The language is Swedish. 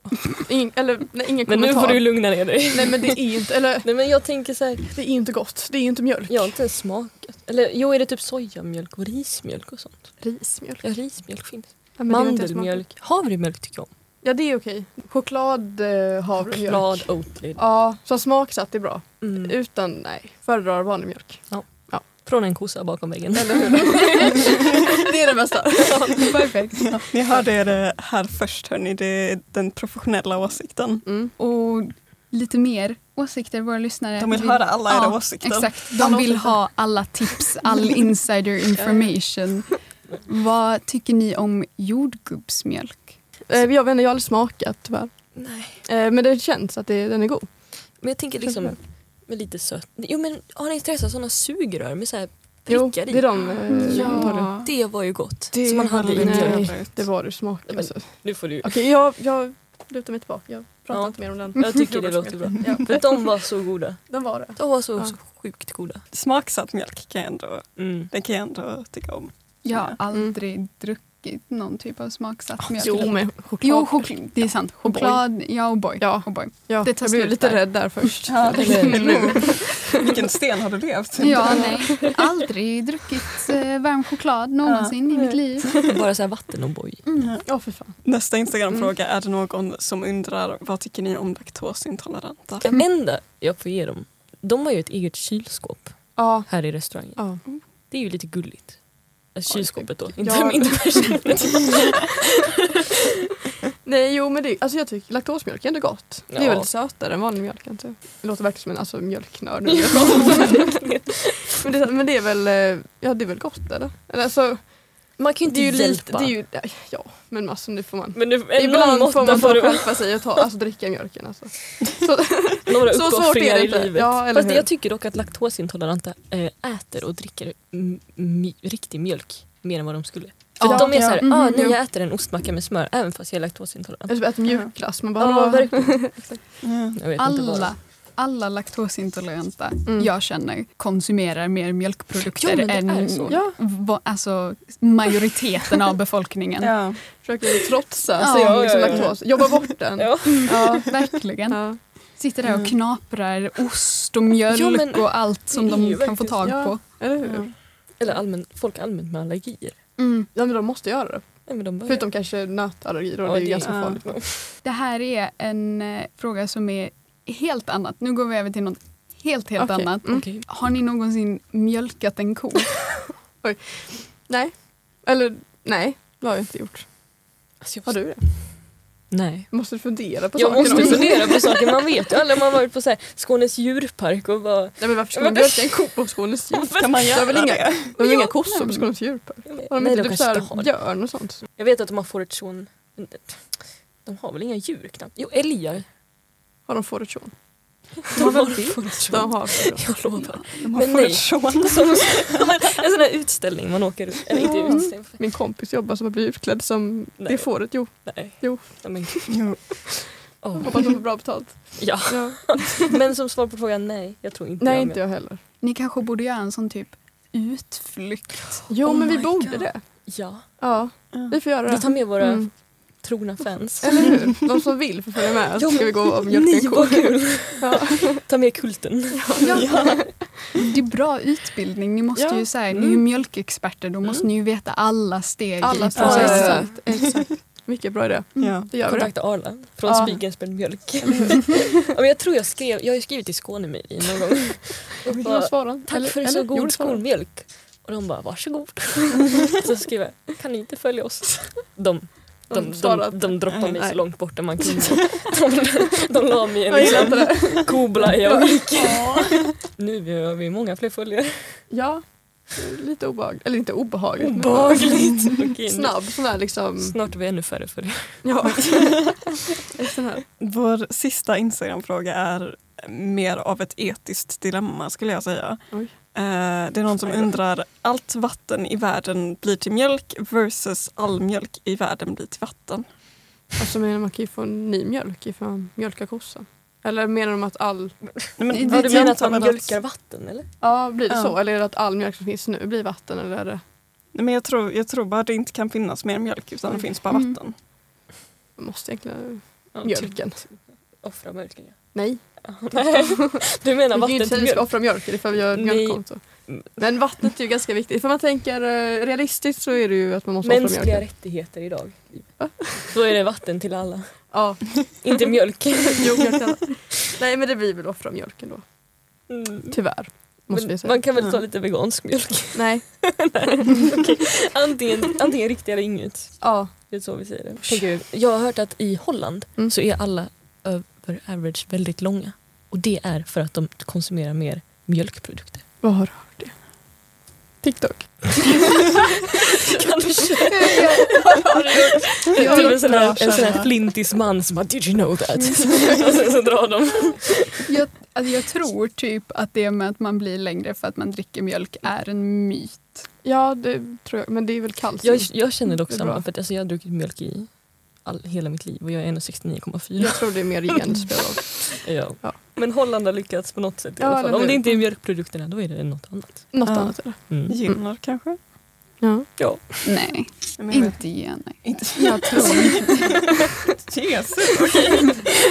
Ingen, eller, nej, ingen Men nu kommentar. får du lugna ner dig. Nej men det är inte, eller Nej men jag tänker så här, det är inte gott. Det är inte mjölk. jag har inte ens smakat. Eller jo, är det typ sojamjölk och rismjölk och sånt? Rismjölk. Ja, rismjölk finns. Ja, men det vet jag inte ens om man- Mandelmjölk. Havremjölk tycker jag om. Ja det är okej. Choklad, eh, havremjölk. Choklad, Oatly. Ja, som smaksatt är bra. Mm. Utan, nej. Föredrar vanlig mjölk. Från en kossa bakom väggen. Eller hur? det är det bästa. Mm. Perfekt. Ni hörde det här först hörni, det är den professionella åsikten. Mm. Och lite mer åsikter våra lyssnare. De vill höra alla era Ja, åsikter. Exakt, Alla de vill åsikter. ha alla tips, all insider information. Vad tycker ni om jordgubbsmjölk? Eh, Jag vet inte, jag har aldrig smakat tyvärr. Nej. Eh, Men det känns att det, den är god. Men jag tänker liksom med lite sött. Jo men har ni intresse av sådana sugrör med så här Jo, prickar det är i? de Mm. eh, Ja. antagligen. Det var ju gott. Det som man hade i var en nej. jävla mjölk. ut. Det var du smakade. men- Alltså. Nu får du. Okej, jag, jag lutar mig tillbaka. Jag pratar Ja. inte mer om den. Jag tycker det låter bra. Ja, För de var så goda. den var det. De var så, Ja. så sjukt goda. Smaksatt mjölk kan jag ändå, Mm. det kan jag ändå tycka om. Jag har Mm. aldrig druckit någon typ av smaksatt mjölk. Jo, men choklad. Jo, choklad. Det är sant. O'boy. Choklad, ja och boy. Ja. O'boy. Ja, Det tar jag blev slut lite där. rädd där först. Ja, Eller nu. Vilken sten har du levt Ja, nej. Aldrig druckit eh, varm choklad någonsin i mitt liv. Bara så här vatten och boj. Mm. Ja, för fan. Nästa Instagram-fråga är det någon som undrar vad tycker ni om laktosintoleranta? Den enda jag får ge dem, de har ju ett eget kylskåp Ja. här i restaurangen. Ja. Det är ju lite gulligt. Alltså Ja, kylskåpet då, det- inte, ja. inte personen. Nej, jo men det, alltså jag tycker laktosmjölk är ändå gott. Det är Ja. väl sötare än vanlig mjölk inte? Det låter verkligen som en alltså, mjölknörd. nu. men, det, men det är väl, eh, ja det är väl gott eller? eller alltså, Man kan ju det inte är ju lite, hjälpa. det är ju, ja men alltså nu får man. Men nu, en någon Ibland får måtta man får bara du skärpa sig och ta, alltså dricka mjölken alltså. Så, några så svårt är uppoffringar det i inte. livet. Ja, eller Fast hur? jag tycker dock att laktosintoleranta eh, äter och dricker m- m- riktig mjölk mer än vad de skulle. För Ja, de är ja. såhär, Mhm, ah, nej jo. jag äter en ostmacka med smör även fast jag är laktosintolerant. eller typ äter mjukglass, man bara. Ja, "Åh." verkligen. Ja. Jag vet inte vad. Alla, alla laktosintoleranta Mm. jag känner konsumerar mer mjölkprodukter Ja, men det är än så. Ja, va- alltså, majoriteten av befolkningen. Ja. försöker trotsa Ja, sin ja, liksom, ja. laktos, jobba bort den. Ja. Ja. Verkligen. Ja. Sitter där Mm. och knaprar ost och mjölk Jo, men och allt som det är ju de kan få verkligen- tag ja. på. Eller hur? Ja. Eller allmän, folk allmänt med allergier. Mm. Ja men de måste göra det. Nej, men de börjar. Förutom kanske nötallergier och Ja, det är ju det- ganska ja. farligt. Det här är en eh, fråga som är helt annat. Nu går vi över till något helt, helt Okej. annat. Mm. Okej. Har ni någonsin mjölkat en ko? Nej. Eller nej, det har jag inte gjort. Alltså, jag Har måste- du det? Nej. Måste du fundera på Jag saken måste också? fundera på saker. Man vet ju aldrig om man varit på så här, Skånes djurpark och bara... Nej men varför ska man mjölka en ko på Skånes djur? Kan man Det är göra väl det? inga- De har Ja, inga kossor på men- Skånes djurpark. Har de Nej, inte de typ kanske inte såhär har det. björn och sånt? Jag vet att de har fått sån... De har väl inga djur knappt? Jo, älgar. Har de fårutjon? De har det? fårutjon. De har fårutjon. Jag lovar. De har Men fått nej. tjån. Som, som en, en sån här utställning man åker ut. Eller inte Mm. utställning. Min kompis jobbar som har blivit utklädd som det Nej. fåret. Jo, Nej. Jo. Ja, Men, Jo. åh. hoppas de får bra betalt. ja. Ja. men som svar på frågan, nej. Jag tror inte Nej, jag inte jag heller. Ni kanske borde göra en sån typ utflykt. Jo, Oh men vi my borde God. det. Ja. Ja, vi får göra Vi tar det. med våra Mm. trogna fans. Eller hur? De som vill får följa med. Ja, Så ska vi gå och mjölka Ni, en ko. vad kul! Ja. Ta med kulten. Ja. Det är bra utbildning. Ni måste Ja. ju säga, ni är ju Mm. mjölkexperter, då måste ni ju veta alla steg Alla i steg. Ja, processen. exakt. exakt. Mycket bra idé. Ja. Det gör vi. Kontakta Arla från Ja. Spikens med mjölk. ja, men jag tror jag skrev, jag har ju skrivit till Skånemejeri någon gång. Och det. bara, Jag svarar inte. Tack Eller- för eller? så Jo, god det svarar de. skolmjölk. Och de bara varsågod. så skrev jag, kan ni inte följa oss? De, de, De de, svarade de, inte. droppade mig Nej. så långt bort man kunde. De, de la mig i en Jag gillar inte liksom, det. koblaja och gick. Nu har vi många fler följare. Ja. Lite obehagligt. Eller inte obehagligt. men- Obehagligt. Okej, nu- Snabb sån här liksom. Snart är vi ännu färre följare. Ja. En sån här. Vår sista Instagram-fråga är mer av ett etiskt dilemma skulle jag säga. Oj. Eh, Det är någon som Aj då. undrar, allt vatten i världen blir till mjölk versus all mjölk i världen blir till vatten. Alltså menar man kan ju få ny mjölk ifrån mjölka kossan. Eller menar de att all... Nej, men, Det- Har det- du jag menat antar typ att man väl mjölkar vatten eller? Ja, blir det Ja. så? Eller är det att all mjölk som finns nu blir vatten? Eller är det... Nej, men jag, tror, jag tror bara det inte kan finnas mer mjölk utan det Mm. finns bara Mm. vatten. Man måste egentligen... Ja, Mjölken. typ. Offra mjölken ja. Nej. Nej, du menar Vi kan ju inte vatten säga att till vi ska mjölk? offra mjölken ifall vi gör ett Nej. mjölkkonto. Mm. Men vattnet är ju ganska viktigt. För man tänker eh, realistiskt så är det ju att man måste offra Mänskliga mjölken. rättigheter idag. Då är det vatten till alla. Ja, Inte mjölk. jo, mjölk till alla. Nej men det blir väl offra mjölken då. Typ, Tyvärr. Måste vi Mm. Men säga. man kan väl ta Ja. lite vegansk mjölk? Nej. Antingen, antingen riktigt eller inget. Ja. Det är så vi säger det. Tänker du, Jag har hört att i Holland Mm. så är alla över average väldigt långa. Och det är för att de konsumerar mer mjölkprodukter. Vad har du hört det? TikTok. Kanske. Jag har Typ en sån här, bra en sån här källa. flintis man som bara “Did you know that?” Mm. Och sen så drar de. Jag, alltså jag tror typ att det med att man blir längre för att man dricker mjölk är en myt. Ja det tror jag. Men det är väl kallt. Jag, jag känner dock Det är samma, bra. för att, alltså, jag har druckit mjölk i all, hela mitt liv och jag är 1,69,4. Jag tror det är mer genspel av. Ja. Ja. Men Holland har lyckats på något sätt i Ja, alla eller fall. Om hur? det inte är mjölkprodukterna då är det något annat. Något Ja. annat eller? Mm. Gynnar kanske? Ja. Ja. Nej, Jag menar, inte igen. Nej. Inte Jag tror. Jesus, okej.